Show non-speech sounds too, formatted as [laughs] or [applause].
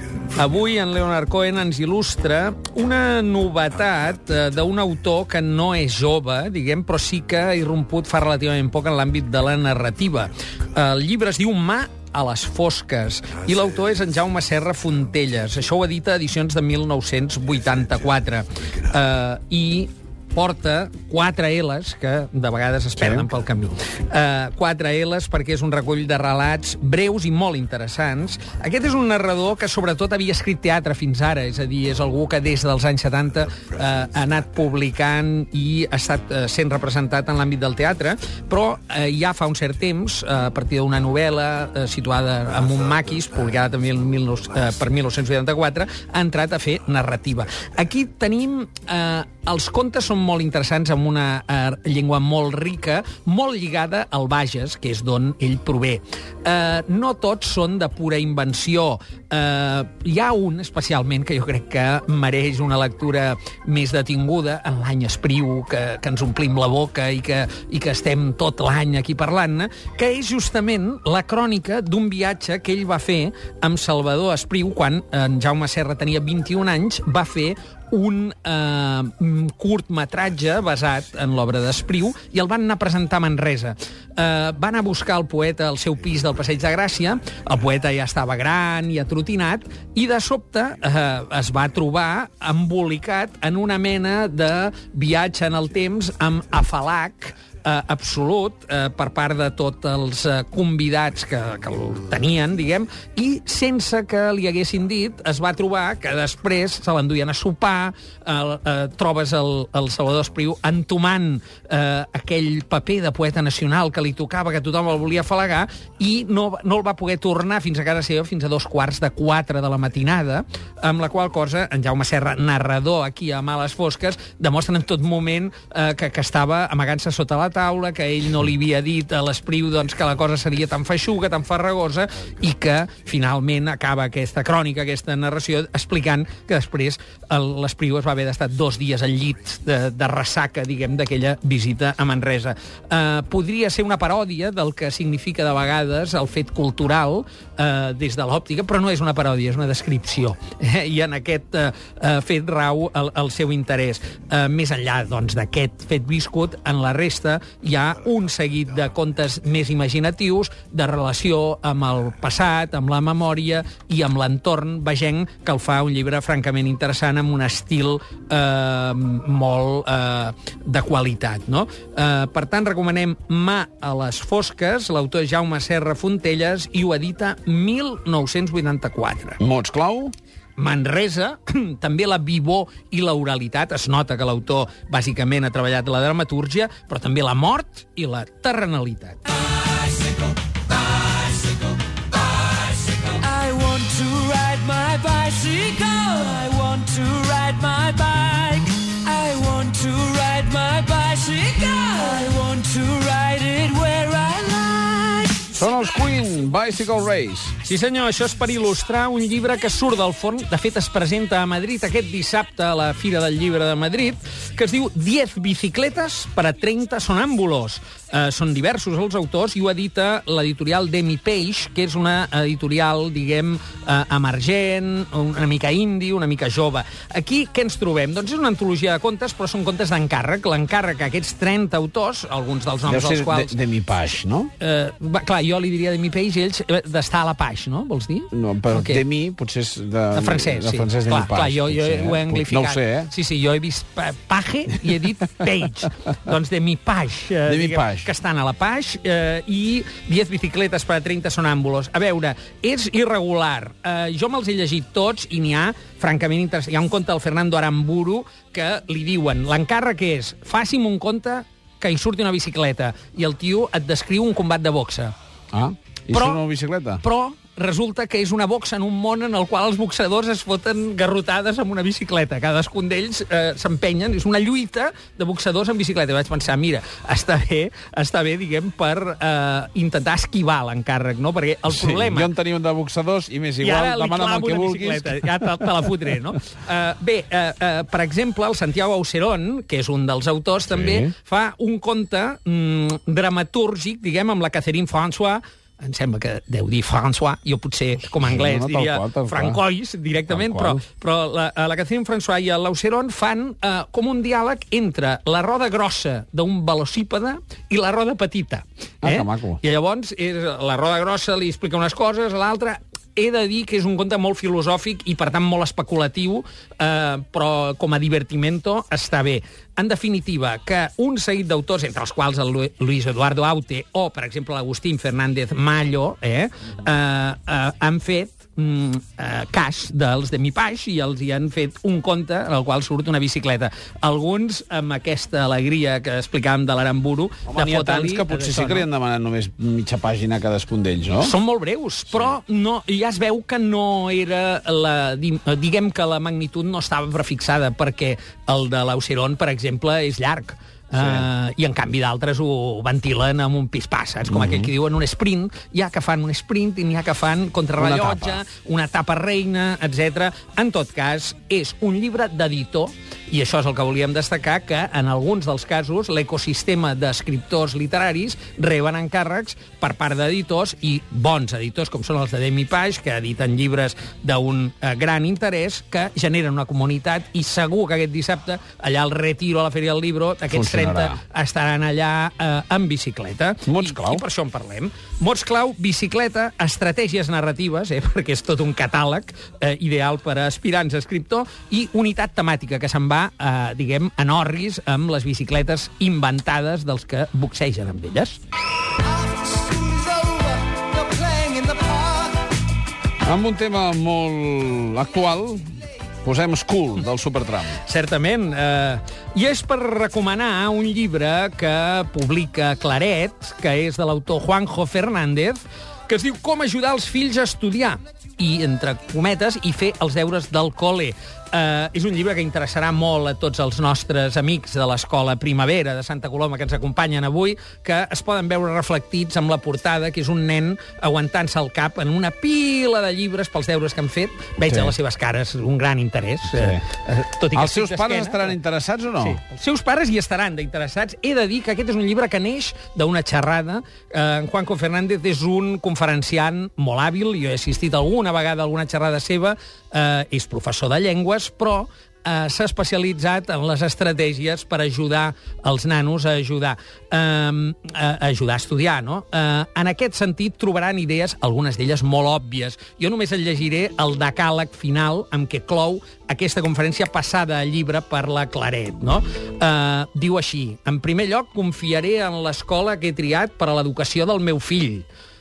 Avui en Leonard Cohen ens il·lustra una novetat eh, d'un autor que no és jove, diguem, però sí que ha irromput fa relativament poc en l'àmbit de la narrativa. El llibre es diu Mà a les fosques i l'autor és en Jaume Serra Fontelles. Això ho edita Edicions de 1984. Uh, I porta quatre L's que de vegades es perden pel camí. Uh, quatre L's perquè és un recull de relats breus i molt interessants. Aquest és un narrador que sobretot havia escrit teatre fins ara, és a dir, és algú que des dels anys 70 uh, ha anat publicant i ha estat uh, sent representat en l'àmbit del teatre, però uh, ja fa un cert temps, uh, a partir d'una novel·la uh, situada en un maquis, publicada també el 19, uh, per 1984, ha entrat a fer narrativa. Aquí tenim... Uh, els contes són molt interessants, amb una uh, llengua molt rica, molt lligada al Bages, que és d'on ell prové. Uh, no tots són de pura invenció. Uh, hi ha un, especialment, que jo crec que mereix una lectura més detinguda, en l'any Espriu, que, que ens omplim la boca i que, i que estem tot l'any aquí parlant-ne, que és justament la crònica d'un viatge que ell va fer amb Salvador Espriu quan en Jaume Serra tenia 21 anys, va fer un eh, curtmetratge basat en l'obra d'Espriu i el van anar a presentar a Manresa. Eh, van a buscar el poeta al seu pis del Passeig de Gràcia, el poeta ja estava gran i atrotinat, i de sobte eh, es va trobar embolicat en una mena de viatge en el temps amb afalac, eh, absolut eh, per part de tots els eh, convidats que, que el tenien, diguem, i sense que li haguessin dit, es va trobar que després se l'enduien a sopar, eh, eh, trobes el, el Salvador Espriu entomant eh, aquell paper de poeta nacional que li tocava, que tothom el volia falagar, i no, no el va poder tornar fins a casa seva fins a dos quarts de quatre de la matinada, amb la qual cosa en Jaume Serra, narrador aquí a Males Fosques, demostren en tot moment eh, que, que estava amagant-se sota la taula, que ell no li havia dit a l'Espriu doncs, que la cosa seria tan feixuga, tan farragosa, i que finalment acaba aquesta crònica, aquesta narració, explicant que després l'Espriu es va haver d'estar dos dies al llit de, de ressaca, diguem, d'aquella visita a Manresa. Uh, podria ser una paròdia del que significa de vegades el fet cultural uh, des de l'òptica, però no és una paròdia, és una descripció. Eh? I en aquest uh, uh, fet rau el, el seu interès. Uh, més enllà doncs, d'aquest fet viscut, en la resta hi ha un seguit de contes més imaginatius, de relació amb el passat, amb la memòria i amb l'entorn vegenc, que el fa un llibre francament interessant amb un estil eh, molt eh, de qualitat. No? Eh, per tant, recomanem Mà a les fosques, l'autor Jaume Serra Fontelles, i ho edita 1984. Mots clau? Manresa, [clears throat] també la vivor i l'oralitat. Es nota que l'autor bàsicament ha treballat la dramatúrgia, però també la mort i la terrenalitat. I want to ride my bicycle. Queen, Bicycle Race. Sí, senyor, això és per il·lustrar un llibre que surt del forn. De fet, es presenta a Madrid aquest dissabte a la Fira del Llibre de Madrid, que es diu 10 bicicletes per a 30 sonàmbulos. Eh, són diversos els autors i ho edita l'editorial Demi Peix, que és una editorial, diguem, eh, emergent, una mica indi, una mica jove. Aquí què ens trobem? Doncs és una antologia de contes, però són contes d'encàrrec. L'encàrrec a aquests 30 autors, alguns dels noms Deu ser dels quals... de, de mi paix, no? Eh, va, clar, jo li diria Demi Peix i ells eh, d'estar a la Paix, no? Vols dir? No, però O què? de mi potser és de... De francès, de sí. francès de clar, mi paix. clar, jo, jo potser, ho he eh? anglificat. No ho sé, eh? Sí, sí, jo he vist pa- Page i he dit [laughs] Page. doncs de mi Page. Eh, De mi Page. Que estan a la Page eh, i 10 bicicletes per a 30 sonàmbulos. A veure, és irregular. Eh, jo me'ls he llegit tots i n'hi ha francament interessant. Hi ha un conte del Fernando Aramburu que li diuen, l'encàrrec és, faci'm un conte que hi surti una bicicleta i el tio et descriu un combat de boxa. Ah, i Però- una bicicleta? Però resulta que és una boxa en un món en el qual els boxadors es foten garrotades amb una bicicleta. Cadascun d'ells eh, s'empenyen, és una lluita de boxadors en bicicleta. I vaig pensar, mira, està bé, està bé, diguem, per eh, intentar esquivar l'encàrrec, no? Perquè el Sí, problema... jo en tenia un de boxadors i m'és igual, demana'm el que vulguis. ja te, te la fotré, no? Uh, bé, uh, uh, per exemple, el Santiago Aucerón, que és un dels autors, sí. també fa un conte mm, dramatúrgic, diguem, amb la Catherine François, em sembla que deu dir François, jo potser com a anglès no, tal diria qual. Francois directament, però, però la, eh, la Catherine François i l'Auceron fan eh, com un diàleg entre la roda grossa d'un velocípede i la roda petita. Ah, eh? que maco. I llavors és, la roda grossa li explica unes coses, l'altra he de dir que és un conte molt filosòfic i, per tant, molt especulatiu, eh, però com a divertimento està bé. En definitiva, que un seguit d'autors, entre els quals el Lu- Luis Eduardo Aute o, per exemple, l'Agustín Fernández Mallo, eh, eh, eh, han fet mm, eh, cas dels de Mi Paix i els hi han fet un conte en el qual surt una bicicleta. Alguns, amb aquesta alegria que explicàvem de l'Aramburu, Home, n'hi ha tants que potser sí que li han demanat només mitja pàgina a cadascun d'ells, no? Són molt breus, però no, ja es veu que no era la... di- Diguem que la magnitud no estava prefixada, perquè el de l'Auceron, per exemple, és llarg. Sí. Uh, I en canvi d'altres ho ventilen amb un pispàs, saps? Com mm -hmm. aquell que diuen un sprint, hi ha que fan un sprint i n'hi ha que fan contrarrellotge, Una una etapa reina, etc. En tot cas, és un llibre d'editor, i això és el que volíem destacar, que en alguns dels casos l'ecosistema d'escriptors literaris reben encàrrecs per part d'editors i bons editors, com són els de Demi Page, que editen llibres d'un eh, gran interès, que generen una comunitat i segur que aquest dissabte, allà al Retiro, a la Fèria del Libro, aquests Funcionarà. 30 estaran allà eh, en bicicleta. Mots I, clau. I per això en parlem. Mots clau, bicicleta, estratègies narratives, eh, [laughs] perquè és tot un catàleg eh, ideal per a aspirants a escriptor, i unitat temàtica, que se'n va, eh, diguem, en orris amb les bicicletes inventades dels que boxegen amb elles. Amb un tema molt actual, posem School, del Supertram. Certament. Eh, I és per recomanar un llibre que publica Claret, que és de l'autor Juanjo Fernández, que es diu Com ajudar els fills a estudiar i, entre cometes, i fer els deures del col·le. Uh, és un llibre que interessarà molt a tots els nostres amics de l'Escola Primavera de Santa Coloma que ens acompanyen avui, que es poden veure reflectits amb la portada, que és un nen aguantant-se el cap en una pila de llibres pels deures que han fet. Veig Sí. a les seves cares un gran interès. eh, eh, tot i que Els seus pares estaran interessats o no? Sí, els seus pares hi estaran d'interessats. He de dir que aquest és un llibre que neix d'una xerrada. Eh, en Juanjo Fernández és un conferenciant molt hàbil, jo he assistit alguna vegada a alguna xerrada seva, eh, és professor de llengües, però eh, s'ha especialitzat en les estratègies per ajudar els nanos a ajudar, eh, a ajudar a estudiar. No? Eh, en aquest sentit trobaran idees, algunes d'elles molt òbvies. Jo només el llegiré el decàleg final amb què clou aquesta conferència passada a llibre per la Claret. No? Eh, diu així, en primer lloc, confiaré en l'escola que he triat per a l'educació del meu fill.